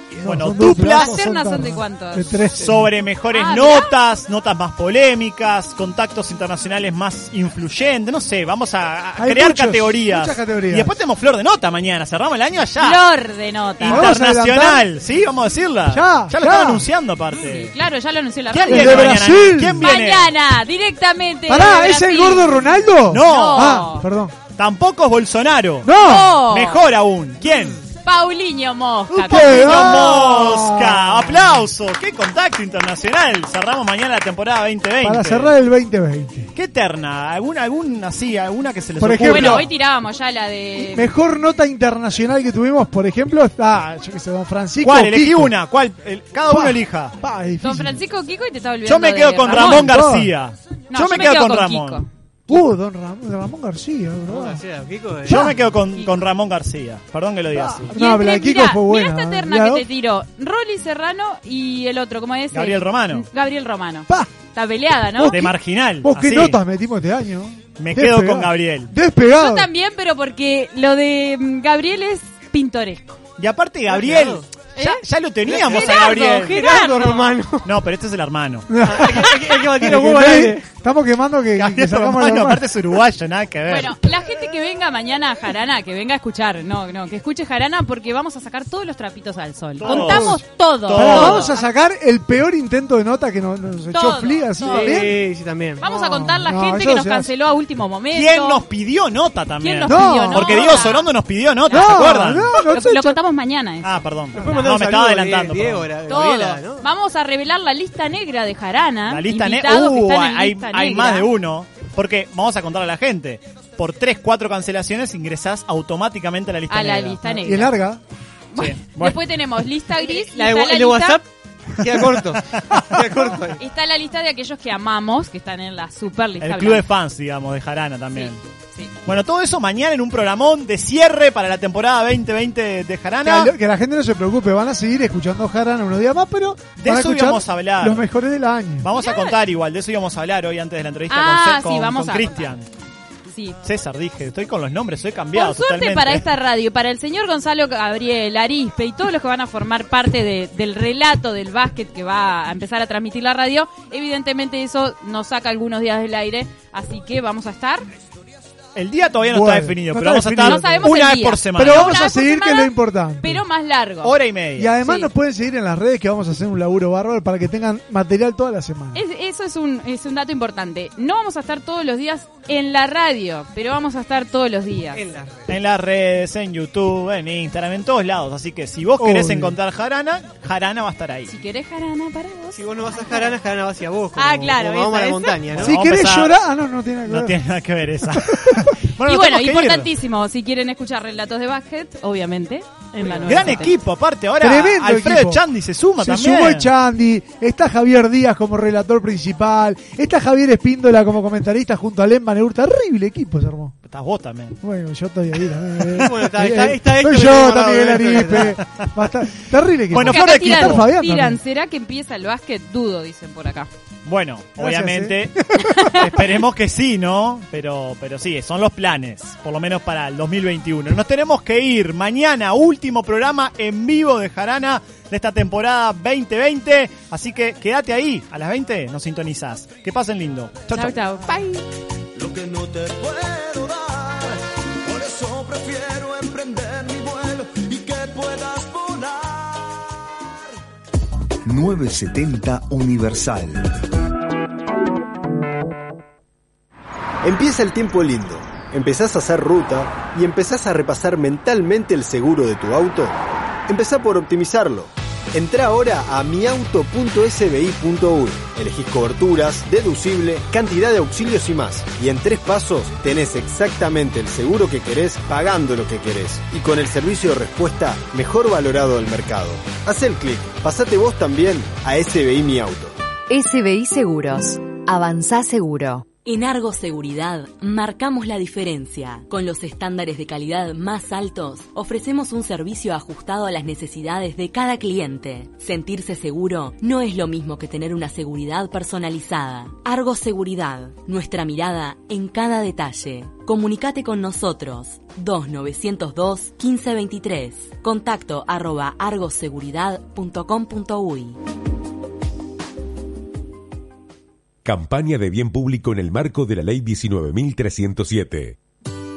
Bueno, son dos duplas. pedazos, son Este- Alternas son de tan- cuántos. de tres. sobre mejores Ah, mirá. notas, notas más polémicas, contactos internacionales más influyentes, no sé, vamos a, a Hay crear muchos, categorías. muchas categorías. Y después tenemos flor de nota mañana, cerramos el año allá. Flor de nota. Internacional, sí, vamos a decirla. Ya, lo están anunciando aparte. Claro, ya lo anunció la ¿Quién radio. viene mañana? ¿Quién viene? Mañana, directamente. Pará, desde ¿es el Brasil. gordo Ronaldo? No. Ah, perdón. Tampoco es Bolsonaro. No. No. Mejor aún. ¿Quién? Paulinho Mosca. Paulino ah. Mosca. Aplausos. Qué contacto internacional. Cerramos mañana la temporada 2020. Para cerrar el 2020. Qué terna. ¿Alguna, alguna así? ¿Alguna que se les Por ocurra? ejemplo- Bueno, hoy tirábamos ya la de. Mejor nota internacional que tuvimos, por ejemplo, está, yo qué sé, Don Francisco. ¿Cuál? Elegí Kiko. una. ¿Cuál? El- cada uno Pa. elija. Pa, es Don difícil. Francisco Kiko y te estaba olvidando. Yo me quedo de con Ramón, Ramón García. No, yo, me quedo, con, Ramón. Kiko. Uh, Don Ramón, Don Ramón García, bro. Yo me quedo con, con Ramón García. Perdón que lo diga así. Ah, No, pero la de Kiko Mirá, fue mirá buena. ¿eh? esta terna Mirá, que te tiró. Rolly Serrano y el otro, ¿cómo es? Eh, Gabriel Romano. Gabriel Romano. Está peleada, ¿no? De marginal. ¿Vos qué así. notas metimos este año? Me quedo con Gabriel. Despegado. Yo también, pero porque lo de mm, Gabriel es pintoresco. ¿Eh? Y aparte, Gabriel. Ya, ya lo teníamos Gerardo, a Gabriel. Gerardo. Gerardo, hermano. No, pero este es el hermano. Porque Fede- Estamos quemando que, que Gabriel sacamos Romano, la aparte es uruguayo, nada que ver. Bueno, la gente que venga mañana a Jarana, que venga a escuchar, no, no, que escuche Jarana porque vamos a sacar todos los trapitos al sol. Todos. Contamos todo. Pará, Vamos a sacar el peor intento de nota que nos, nos echó Todo, Fli, así todo. también. Sí, sí, también. Vamos a contar la no, gente yo que nos sé- canceló a último momento. ¿Quién nos pidió nota también? ¿Quién nos No. pidió nota? Porque Diego Sorondo nos pidió nota, No, ¿se acuerdan? no, Lo- lo, contamos mañana. eso. Ah, perdón. No, mandar un me estaba saludo, adelantando. Diego, perdón. Todos. ¿eh? Vamos a revelar la lista negra de Jarana. La lista, ne- invitados que Uh, están en hay, lista hay negra. más de uno. Porque vamos a contar a la gente. Por 3, 4 cancelaciones ingresás automáticamente a la lista A la negra. lista negra. Y es larga. Después tenemos lista gris. La de- está el de lista- WhatsApp queda corto. Queda corto ahí. Está la lista de aquellos que amamos, que están en la super lista. El club blanca. de fans, digamos, de Jarana también. Sí, sí. Bueno, todo eso mañana en un programón de cierre para la temporada 2020 de- de Que, Jarana. al- que la gente no se preocupe, van a seguir escuchando Jarana unos días más, pero De van a eso escuchar íbamos a hablar. los mejores del año. Vamos a contar igual, de eso íbamos a hablar hoy antes de la entrevista Ah, con, sí, con- vamos con a Cristian. Sí. César, dije, estoy con los nombres, soy cambiado Por suerte totalmente. para esta radio, para el señor Gonzalo Gabriel, Arispe y todos los que van a formar parte de- del relato del básquet que va a empezar a transmitir la radio, evidentemente eso nos saca algunos días del aire, así que vamos a estar. El día todavía no Bueno, está definido, no pero está vamos definido. a No estar sabemos el una vez día. por semana. Pero vamos Una a vez por seguir, que es semana, lo importante. Pero más largo. Hora y media. Y además nos pueden seguir en las redes que vamos a hacer un laburo bárbaro para que tengan material toda la semana. Es- eso es un, es un dato importante. No vamos a estar todos los días en la radio, pero vamos a estar todos los días. En las redes, en YouTube, en Instagram, en todos lados. Así que si vos querés Obvio. encontrar Jarana, Jarana va a estar ahí. Si querés jarana para vos. Si vos no vas a Jarana, Jarana va hacia vos. Ah, claro, como vamos esa, a la esa. montaña, ¿no? si vamos a querés empezar. llorar, ah, no, no tiene nada que No ver. tiene nada que ver esa. y nos bueno, tenemos que ir. importantísimo, si quieren escuchar relatos de básquet, obviamente, en la nueva Gran Zetén. equipo, aparte. Ahora Tremendo Alfredo equipo. Chandi se suma Se también. sumó el Chandi, está Javier Díaz como relator principal, está Javier Espíndola como comentarista junto a Lemba Neur, terrible equipo se armó. Estás vos también. Bueno, yo estoy ahí también. Bueno, está- Eh, está- eh, está soy Héctor yo Enamorado, también, ¿no? Arispe. ¿eh? Basta- Terrible equipo. Bueno, Acá flor de tiran, equipo. Fabián tiran, también. ¿será que empieza el básquet? Dudo, dicen por acá. Bueno, Gracias, ¿eh? obviamente, esperemos que sí, ¿no? Pero, pero sí, son los planes, por lo menos para el 2021. Nos tenemos que ir mañana, último programa en vivo de Jarana de esta temporada 2020. Así que quédate ahí, a las 20 nos sintonizás. Que pasen lindo. Chau, chau. Chao, chao. Bye. lo que no te puedo dar. Por eso prefiero emprender mi vuelo y que puedas volar. 970 Universal. Empieza el tiempo lindo. Empezás a hacer ruta y empezás a repasar mentalmente el seguro de tu auto. Empezá por optimizarlo. Entrá ahora a miauto.sbi.uy. Elegís coberturas, deducible, cantidad de auxilios y más. Y en tres pasos tenés exactamente el seguro que querés pagando lo que querés. Y con el servicio de respuesta mejor valorado del mercado. Haz el clic. Pasate vos también a SBI Mi Auto. SBI Seguros. Avanzá seguro. En Argos Seguridad marcamos la diferencia. Con los estándares de calidad más altos, ofrecemos un servicio ajustado a las necesidades de cada cliente. Sentirse seguro no es lo mismo que tener una seguridad personalizada. Argos Seguridad, nuestra mirada en cada detalle. Comunicate con nosotros 2902 1523. Contacto arroba argoseguridad.com.uy. Campaña de bien público en el marco de la Ley 19.307.